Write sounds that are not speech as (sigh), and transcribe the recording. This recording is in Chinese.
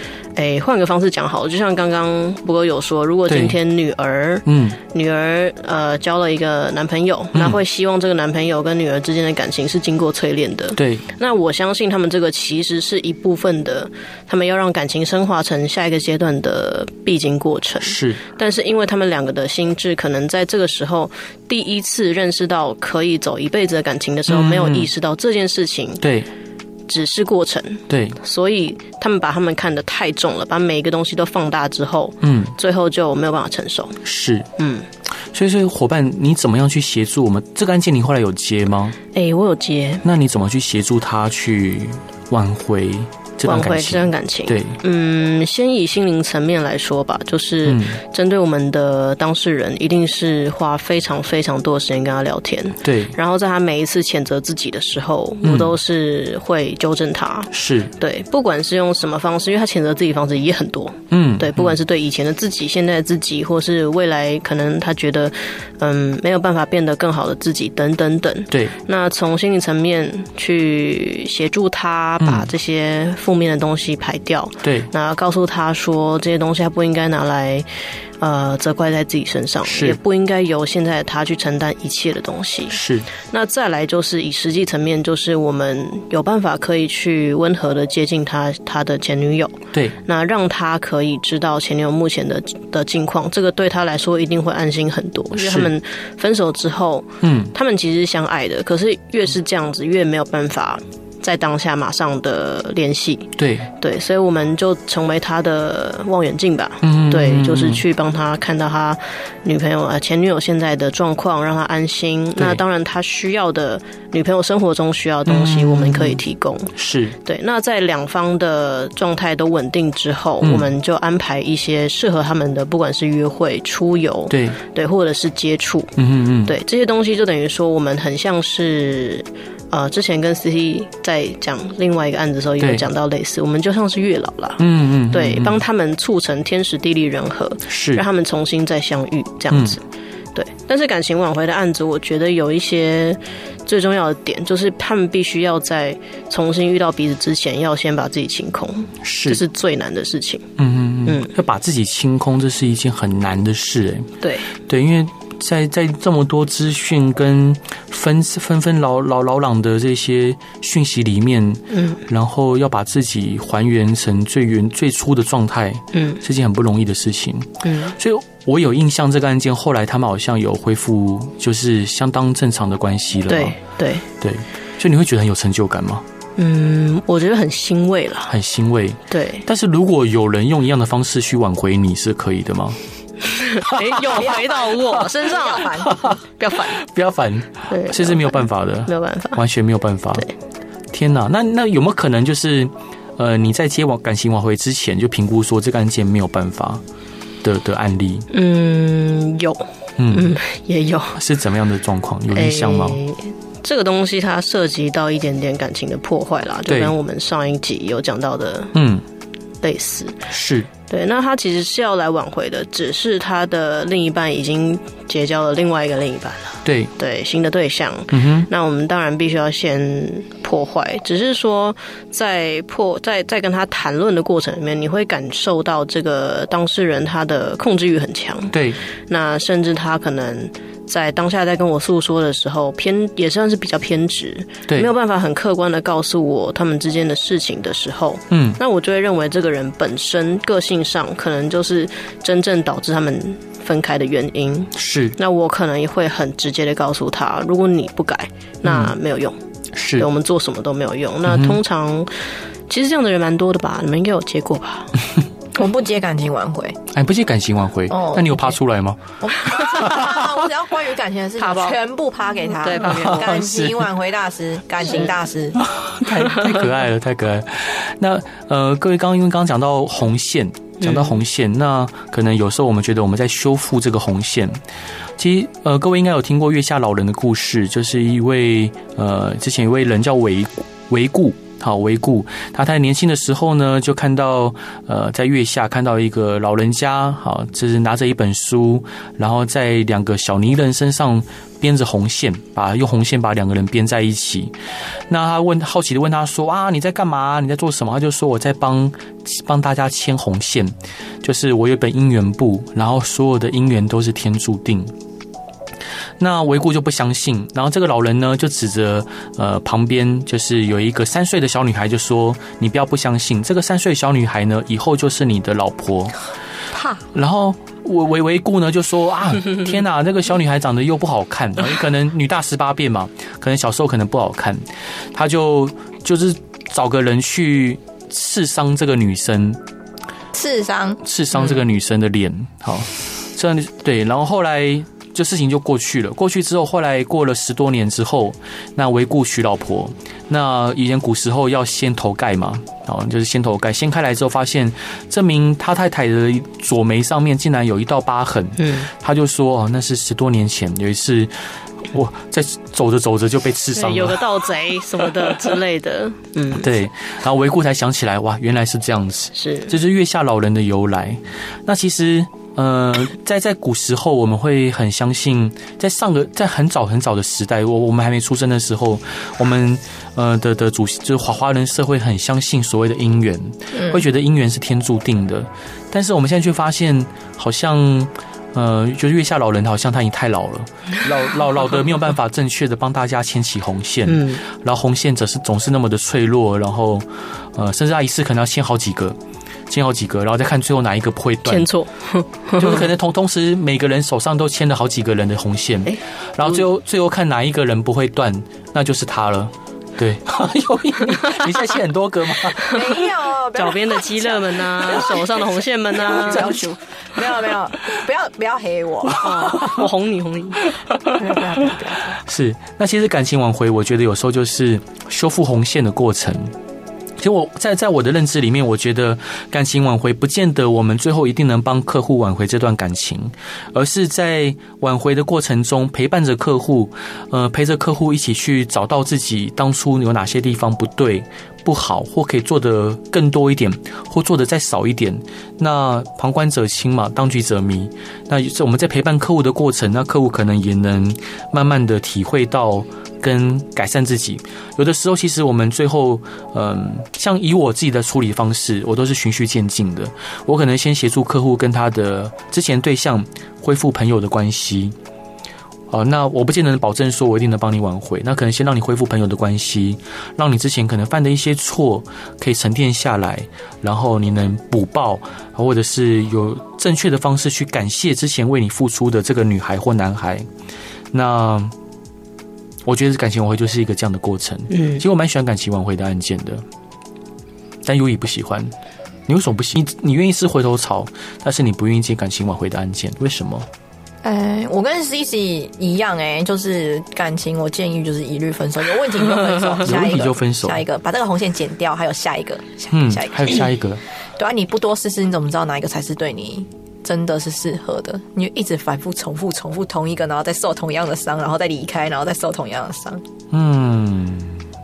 哎，换个方式讲好了，就像刚刚不过有说，如果对今天女儿嗯，女儿呃交了一个男朋友，那会希望这个男朋友跟女儿之间的感情是经过淬炼的。对，那我相信他们这个其实是一部分的，他们要让感情升华成下一个阶段的必经过程。是，但是因为他们两个的心智可能在这个时候第一次认识到可以走一辈子的感情的时候，嗯没有意识到这件事情对，只是过程，对，所以他们把他们看得太重了，把每一个东西都放大之后，嗯，最后就没有办法承受。是。嗯，所以，所以伙伴，你怎么样去协助我们？这个案件你后来有接吗？哎、我有接那你怎么去协助他去挽回这挽段感回这情？段感情。对，嗯，先以心灵层面来说吧，就是嗯针对我们的当事人，一定是花非常非常多的时间跟他聊天。对，然后在他每一次谴责自己的时候，我都是会纠正他。是，对，不管是用什么方式，因为他谴责自己方式也很多。嗯，对，不管是对以前的自己、现在的自己，或是未来可能他觉得嗯没有办法变得更好的自己等等等。对，那从心理层面去协助他嗯把这些负面的东西排掉。对，那告诉他说，这些东西他不应该拿来，呃，责怪在自己身上，是也不应该由现在的他去承担一切的东西。是，那再来就是以实际层面，就是我们有办法可以去温和的接近他他的前女友，对，那让他可以知道前女友目前的的近况，这个对他来说一定会安心很多，因为是他们分手之后，嗯，他们其实是相爱的，可是越是这样子，越没有办法在当下马上的联系，对，对，所以我们就成为他的望远镜吧。嗯，对，就是去帮他看到他女朋友啊前女友现在的状况，让他安心。那当然，他需要的女朋友生活中需要的东西，嗯我们可以提供。是，对，那在两方的状态都稳定之后，嗯我们就安排一些适合他们的，不管是约会、出游，对，对，或者是接触，嗯嗯嗯，对这些东西，就等于说我们很像是。呃，之前跟 C C 在讲另外一个案子的时候，也有对讲到类似，我们就像是月老啦，嗯嗯，嗯对，帮他们促成天时地利人和，是嗯让，他们重新再相遇这样子。对，但是感情挽回的案子，我觉得有一些最重要的点，就是他们必须要在重新遇到彼此之前，要先把自己清空，这是，是最难的事情。嗯嗯嗯嗯，要把自己清空，这是一件很难的事，哎，对，对，因为在在这么多资讯跟纷纷纷扰扰扰攘的这些讯息里面，嗯然后要把自己还原成最原最初的状态，嗯是件很不容易的事情。嗯，所以我有印象，这个案件后来他们好像有恢复，就是相当正常的关系了对嘛。对，对，所以你会觉得很有成就感吗？嗯，我觉得很欣慰啦。很欣慰。 (laughs) 对，但是如果有人用一样的方式去挽回你，是可以的吗？哎，有回到我身上，不要烦，不要烦，对，这是没有办法的。没有办法。完全没有办法对。天哪，那那有没有可能就是，呃，你在接往感情挽回之前就评估说这个案件没有办法的的案例，嗯，哎有嗯，也有，是怎么样的状况？有印象吗？诶这个东西它涉及到一点点感情的破坏啦，就对跟我们上一集有讲到的嗯，类似。是对，那他其实是要来挽回的，只是他的另一半已经结交了另外一个另一半了，对，对新的对象。嗯哼，那我们当然必须要先破坏，只是说在破在在跟他谈论的过程里面，你会感受到这个当事人他的控制欲很强，对，那甚至他可能在当下在跟我诉说的时候，偏也算是比较偏执，对，没有办法很客观的告诉我他们之间的事情的时候，嗯，那我就会认为这个人本身个性上可能就是真正导致他们分开的原因。是那我可能也会很直接的告诉他，如果你不改，那没有用，嗯是嗯对我，们做什么都没有用。那通常。其实这样的人蛮多的吧，你们应该有接过吧？我不接感情挽回，哎，不是感情挽回哦，那你有爬出来吗？ (laughs) 我只要关于感情的事啪情爆全部嗯趴给他。对啪爆感情挽回大师，感情大师，太太可爱了，太可爱了。那呃，各位刚因为刚刚讲到红线，讲到红线，那可能有时候我们觉得我们在修复这个红线。其实呃，各位应该有听过月下老人的故事，就是一位呃，之前一位人叫维维固，好维顾。他太年轻的时候呢，就看到呃，在月下看到一个老人家，好，就是拿着一本书，然后在两个小泥人身上编着红线，把用红线把两个人编在一起。那他问好奇的问他说：“啊，你在干嘛？你在做什么？”他就说：“我在帮帮大家牵红线，就是我有一本姻缘簿，然后所有的姻缘都是天注定。”那维固就不相信，然后这个老人呢就指着呃旁边就是有一个三岁的小女孩，就说：“你不要不相信，这个三岁小女孩呢以后就是你的老婆。”怕。然后维维维固呢就说：“啊，天哪，那个小女孩长得又不好看，然后可能女大十八变嘛，可能小时候可能不好看，他就就是找个人去刺伤这个女生， (laughs) 刺伤，刺伤这个女生的脸。嗯好，这样对，然后后来。”这事情就过去了。过去之后，后来过了十多年之后，那维顾娶老婆。那以前古时候要掀头盖嘛，哦，就是掀头盖，掀开来之后发现，证明他太太的左眉上面竟然有一道疤痕。嗯，他就说：“哦，那是十多年前有一次，我在走着走着就被刺伤对了。”有个盗贼什么的之 (laughs) 类的，嗯，对，然后维顾才想起来，哇，原来是这样子。是这是月下老人的由来。那其实，呃，在在古时候，我们会很相信，在上个在很早很早的时代，我我们还没出生的时候，我们呃的的主就是华华人社会很相信所谓的姻缘，会觉得姻缘是天注定的。但是我们现在却发现，好像。呃，就是月下老人好像他已经太老了，老老老的没有办法正确的帮大家牵起红线，嗯，然后红线则是总是那么的脆弱，然后呃，甚至他一次可能要牵好几个，牵好几个，然后再看最后哪一个不会断牵，错，就是可能同同时每个人手上都牵了好几个人的红线诶，然后最后最后看哪一个人不会断，那就是他了。对， (laughs) 有你你现在牵很多个吗？没 (laughs) 有，不要脚边的鸡肋 (laughs) 们呐、手上的红线们啊呐、不要求， (laughs) 没有没有，不要不要黑我，哦，我哄你哄你， (laughs) 不要不要不要，是，那其实感情挽回，我觉得有时候就是修复红线的过程。其实我在在我的认知里面，我觉得感情挽回不见得我们最后一定能帮客户挽回这段感情，而是在挽回的过程中陪伴着客户，呃，陪着客户一起去找到自己当初有哪些地方不对、不好，或可以做得更多一点，或做得再少一点。那旁观者清嘛，当局者迷。那这我们在陪伴客户的过程，那客户可能也能慢慢的体会到跟改善自己。有的时候，其实我们最后，嗯，像以我自己的处理方式，我都是循序渐进的。我可能先协助客户跟他的之前对象恢复朋友的关系。哦，那我不见得能保证说我一定能帮你挽回，那可能先让你恢复朋友的关系，让你之前可能犯的一些错可以沉淀下来，然后你能补报，或者是有正确的方式去感谢之前为你付出的这个女孩或男孩。那我觉得感情挽回就是一个这样的过程。嗯其，实我蛮喜欢感情挽回的案件的，但优以不喜欢。你为什么不喜？你你愿意吃回头草，但是你不愿意接感情挽回的案件，为什么？ (laughs) 哎，我跟 C C 一样哎、就是感情，我建议就是一律分手，有问题你就 (laughs) 分手，下问一题个就分手下一个把这个红线剪掉，还有下一个，下一嗯个，下一，还个，有下一个，对啊，你不多试试，你怎么知道哪一个才是对你真的是适合的？你就一直反复重复重复同一个，然后再受同样的伤，然后再离开，然后再受同样的伤。嗯，